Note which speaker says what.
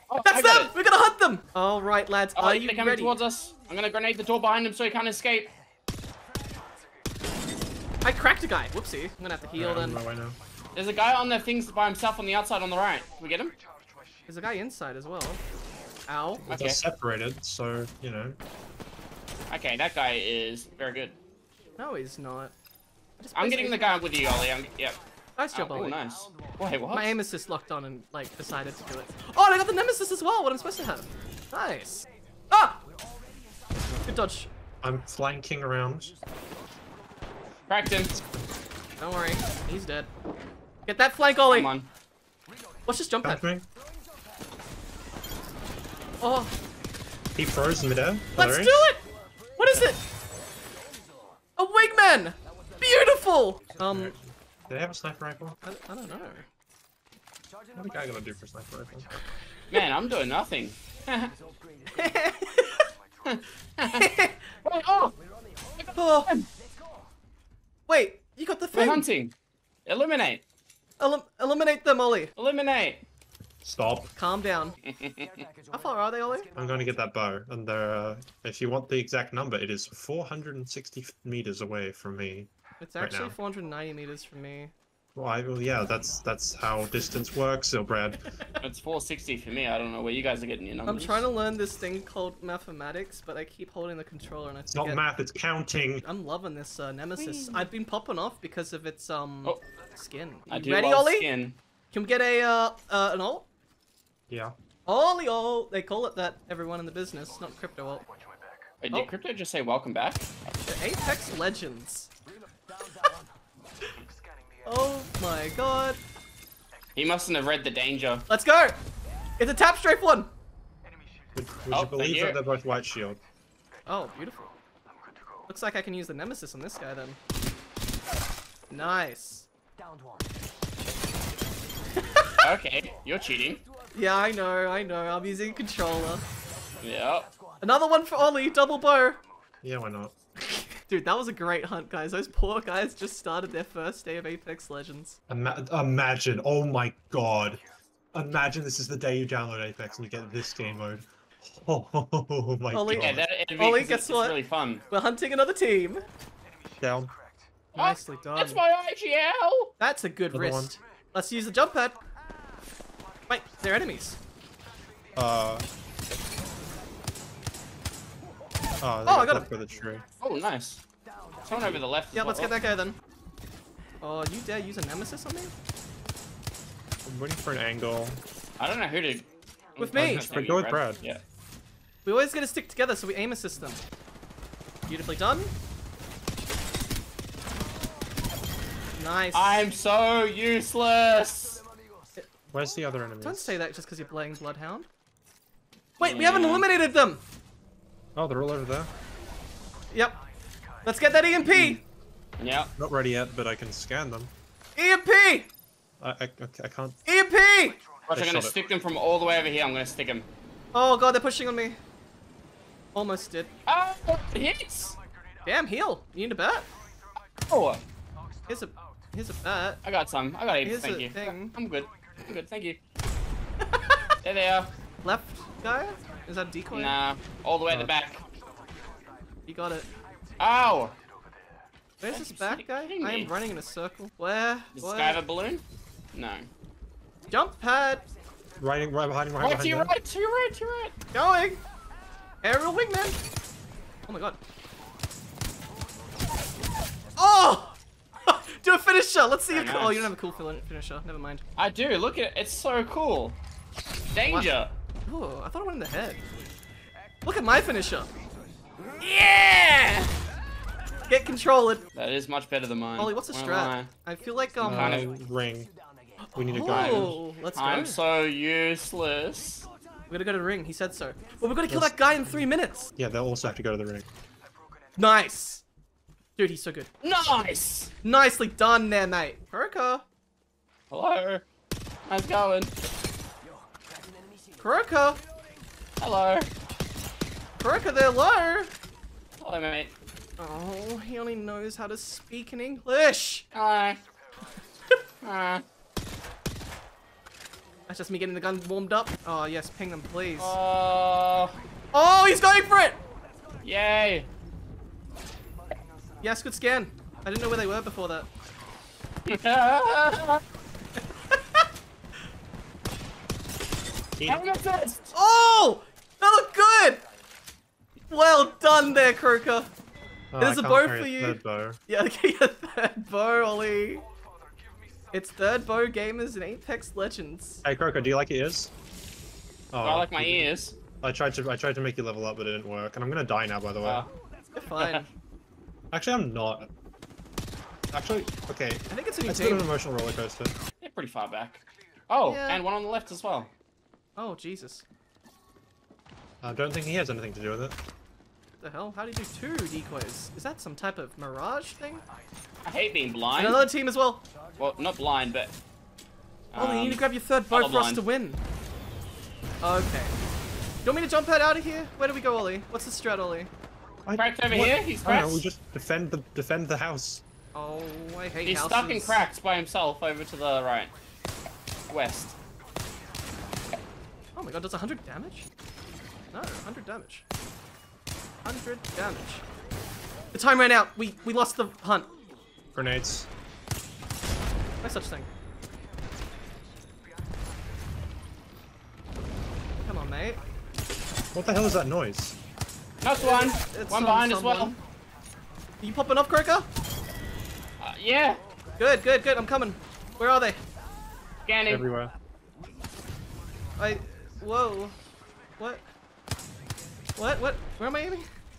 Speaker 1: Oh,
Speaker 2: That's them!
Speaker 1: it.
Speaker 2: We're gonna hunt them! Alright, lads,
Speaker 1: Oh,
Speaker 2: are
Speaker 1: they're
Speaker 2: you
Speaker 1: coming
Speaker 2: ready?
Speaker 1: towards us. I'm gonna grenade the door behind him so he can't escape.
Speaker 2: I cracked a guy. Whoopsie. I'm gonna have to heal
Speaker 3: Alright, I'm
Speaker 2: then.
Speaker 3: On my way now.
Speaker 1: There's a guy on the things by himself on the outside on the right. Can we get him?
Speaker 2: There's a guy inside as well. Ow.
Speaker 1: Okay.
Speaker 3: They're separated, so you know.
Speaker 1: Okay, that guy is very good.
Speaker 2: No, he's not. I just
Speaker 1: I'm getting the guy with you, Ollie. I'm, yep.
Speaker 2: Nice job,
Speaker 1: Oh,
Speaker 2: Ollie.
Speaker 1: nice. Wait, what?
Speaker 2: My aim assist locked on and, like, decided to do it. Oh, and I got the Nemesis as well, what I'm supposed to have. Nice. Ah! Good dodge.
Speaker 3: I'm flanking around.
Speaker 1: Cracked him.
Speaker 2: Don't worry, he's dead. Get that flank, Ollie.
Speaker 1: Come on.
Speaker 2: Let's just jump pad.
Speaker 3: Help me.
Speaker 2: Oh,
Speaker 3: He froze in midair.
Speaker 2: let's do it! What is it? A wingman! Beautiful! Um,
Speaker 3: Do they have a sniper rifle?
Speaker 2: I, I don't know.
Speaker 3: What the guy gonna do for sniper rifle?
Speaker 1: Man, I'm doing nothing. oh,
Speaker 2: Oh. Wait, you got the thing.
Speaker 1: we're hunting. Eliminate.
Speaker 2: Elim eliminate them, Ollie.
Speaker 1: Eliminate.
Speaker 3: Stop.
Speaker 2: Calm down. How far are they, Ollie?
Speaker 3: I'm going to get that bow, and they're, uh, if you want the exact number, it is 460 meters away from me.
Speaker 2: It's actually
Speaker 3: now.
Speaker 2: 490 meters from me.
Speaker 3: Well, I, well, yeah, that's that's how distance works, so Brad.
Speaker 1: It's 460 for me. I don't know where you guys are getting your numbers.
Speaker 2: I'm trying to learn this thing called mathematics, but I keep holding the controller and I
Speaker 3: It's not math, it's counting.
Speaker 2: I'm loving this uh, Nemesis. I've been popping off because of its um
Speaker 1: Oh.
Speaker 2: Skin.
Speaker 1: I do
Speaker 2: ready,
Speaker 1: love
Speaker 2: Ollie?
Speaker 1: skin.
Speaker 2: Can we get a uh, uh an alt?
Speaker 3: Yeah.
Speaker 2: Ollie ult. They call it that. Everyone in the business, not crypto ult.
Speaker 1: Wait,
Speaker 2: Oh.
Speaker 1: did Crypto just say welcome back?
Speaker 2: The Apex Legends. oh my god.
Speaker 1: He mustn't have read the danger.
Speaker 2: Let's go. It's a tap strafe one.
Speaker 3: Would, would
Speaker 1: Oh,
Speaker 3: you believe that they're both white shield?
Speaker 2: Oh, beautiful. Looks like I can use the Nemesis on this guy then. Nice.
Speaker 1: okay, you're cheating.
Speaker 2: Yeah, I know, I know. I'm using a controller.
Speaker 1: Yep.
Speaker 2: Another one for Ollie, double bow.
Speaker 3: Yeah, why not?
Speaker 2: Dude, that was a great hunt, guys. Those poor guys just started their first day of Apex Legends.
Speaker 3: Ima- imagine, oh my god. Imagine this is the day you download Apex and you get this game mode. Oh, my
Speaker 2: Ollie-
Speaker 3: god.
Speaker 1: Yeah, that, it'd be,
Speaker 2: Ollie,
Speaker 1: 'cause
Speaker 2: guess
Speaker 1: it's
Speaker 2: what?
Speaker 1: really fun.
Speaker 2: We're hunting another team.
Speaker 3: Down.
Speaker 2: Nicely done.
Speaker 1: That's my IGL!
Speaker 2: That's a good
Speaker 3: Another
Speaker 2: wrist. Let's use the jump pad. Wait, they're enemies.
Speaker 3: Uh. Oh, they
Speaker 2: Oh, I
Speaker 3: got
Speaker 2: got
Speaker 3: left
Speaker 2: it.
Speaker 3: by the tree.
Speaker 1: Oh, nice. Someone over the left.
Speaker 2: Yeah,
Speaker 1: as
Speaker 2: let's
Speaker 1: well.
Speaker 2: get that guy then. Oh, you dare use a nemesis on me?
Speaker 3: I'm waiting for an angle.
Speaker 1: I don't know who to.
Speaker 2: With me.
Speaker 3: But go with Brad.
Speaker 1: Yeah.
Speaker 2: We always gotta stick together so we aim assist them. Beautifully done. Nice.
Speaker 1: I'm so useless.
Speaker 3: Where's the other enemies?
Speaker 2: Don't say that just because you're playing Bloodhound. Wait, we haven't eliminated them!
Speaker 3: Oh, they're all over there.
Speaker 2: Yep. Let's get that EMP! Hmm.
Speaker 1: Yeah.
Speaker 3: Not ready yet, but I can scan them.
Speaker 2: EMP!
Speaker 3: I, I, I can't.
Speaker 2: EMP.
Speaker 1: Watch, I'm gonna
Speaker 3: shot it.
Speaker 1: stick them from all the way over here. I'm gonna stick them.
Speaker 2: Oh god, they're pushing on me. Almost did.
Speaker 1: Oh, it hits!
Speaker 2: Damn, heal. You need a bat?
Speaker 1: Oh,
Speaker 2: Here's a here's a bat.
Speaker 1: I got some. I got heaps.
Speaker 2: Here's
Speaker 1: Thank
Speaker 2: the
Speaker 1: you.
Speaker 2: thing.
Speaker 1: I'm good. I'm good. Thank you. there they are.
Speaker 2: Left guy? Is that decoy?
Speaker 1: Nah, all the way at the back.
Speaker 2: You got it.
Speaker 1: Ow!
Speaker 2: Where's this
Speaker 1: you
Speaker 2: back guy?
Speaker 1: kidding
Speaker 2: I am running in a circle. Where?
Speaker 1: Does this guy have a balloon? No.
Speaker 2: Jump pad.
Speaker 3: Right, right behind you, right
Speaker 1: Right
Speaker 3: behind
Speaker 1: to your
Speaker 3: you.
Speaker 1: right, to your right, to your right.
Speaker 2: Going. Aerial wingman. Oh my god. Oh! Do a finisher. Let's see.
Speaker 1: Very
Speaker 2: if Oh, you
Speaker 1: nice.
Speaker 2: don't have a cool finisher. Never mind.
Speaker 1: I do. Look at it. It's so cool. Danger.
Speaker 2: Oh, I thought I went in the head. Look at my finisher. Yeah! Get controlled.
Speaker 1: That is much better than mine.
Speaker 2: Ollie, what's the
Speaker 1: Won't
Speaker 2: strat?
Speaker 1: lie.
Speaker 2: I feel like um.
Speaker 1: Kind of-
Speaker 3: ring. We need a guy.
Speaker 2: Oh, let's go.
Speaker 1: I'm so useless.
Speaker 2: We're gonna go to the ring. He said so. Well, we're gonna kill
Speaker 3: Let's-
Speaker 2: that guy in three minutes.
Speaker 3: Yeah, they'll also have to go to the ring.
Speaker 2: Nice. Dude, he's so good.
Speaker 1: Nice.
Speaker 2: Nicely done there, mate. Kuroka.
Speaker 1: Hello. How's it going?
Speaker 2: Kuroka.
Speaker 1: Hello.
Speaker 2: Kuroka, they're low.
Speaker 1: Hello, mate.
Speaker 2: Oh, he only knows how to speak in English.
Speaker 1: Hello. uh,
Speaker 2: That's just me getting the gun warmed up. Oh, yes, ping them, please.
Speaker 1: oh,
Speaker 2: Oh, he's going for it.
Speaker 1: yay.
Speaker 2: Yes, good scan. I didn't know where they were before that.
Speaker 3: He-
Speaker 1: I'm.
Speaker 2: Oh, that looked good. Well done there, Kuroka.
Speaker 3: Oh,
Speaker 2: There's
Speaker 3: I
Speaker 2: a bow for you.
Speaker 3: third bow.
Speaker 2: Yeah, okay, third bow, Ollie. It's third bow gamers in Apex Legends.
Speaker 3: Hey, Croco, do you like ears? Oh,
Speaker 1: I like my ears.
Speaker 3: I tried to I tried to make you level up, but it didn't work, and I'm gonna die now. By the way.
Speaker 1: Uh,
Speaker 2: You're fine.
Speaker 3: Actually, I'm not. Actually, okay.
Speaker 2: I think it's a new
Speaker 3: It's a bit of an emotional roller coaster.
Speaker 1: they're pretty far back. Oh,
Speaker 2: Yeah.
Speaker 1: and one on the left as well.
Speaker 2: Oh, Jesus.
Speaker 3: I don't think he has anything to do with it.
Speaker 2: What the hell? How do you do two decoys? Is that some type of mirage thing?
Speaker 1: I hate being
Speaker 2: And
Speaker 1: blind.
Speaker 2: another team as well.
Speaker 1: Well, not blind, but.
Speaker 2: Oh, you need to
Speaker 1: um,
Speaker 2: grab your third boat
Speaker 1: follow
Speaker 2: for us to win. Okay. Do You want me to jump out out of here? Where do we go, Ollie? What's the strat, Ollie?
Speaker 3: I,
Speaker 1: Cracked over
Speaker 3: what-
Speaker 1: here, he's oh,
Speaker 3: I don't know,
Speaker 1: cracked.
Speaker 3: we just defend the defend the house.
Speaker 2: Oh, I hate
Speaker 1: He's
Speaker 2: houses.
Speaker 1: stuck in cracks by himself over to the right. West.
Speaker 2: Oh my god, does 100 damage? No, 100 damage. 100 damage. The time ran out. We we lost the hunt.
Speaker 3: Grenades.
Speaker 2: No such thing. Come on, mate.
Speaker 3: What the hell is that noise?
Speaker 1: Nice one.
Speaker 2: It's
Speaker 1: one
Speaker 2: on
Speaker 1: behind as well.
Speaker 2: Are you popping off, Croaker?
Speaker 1: Uh, yeah.
Speaker 2: Good, good, good. I'm coming. Where are they?
Speaker 1: Scanning.
Speaker 3: Everywhere.
Speaker 2: I. Whoa. What? What? What? Where am I aiming?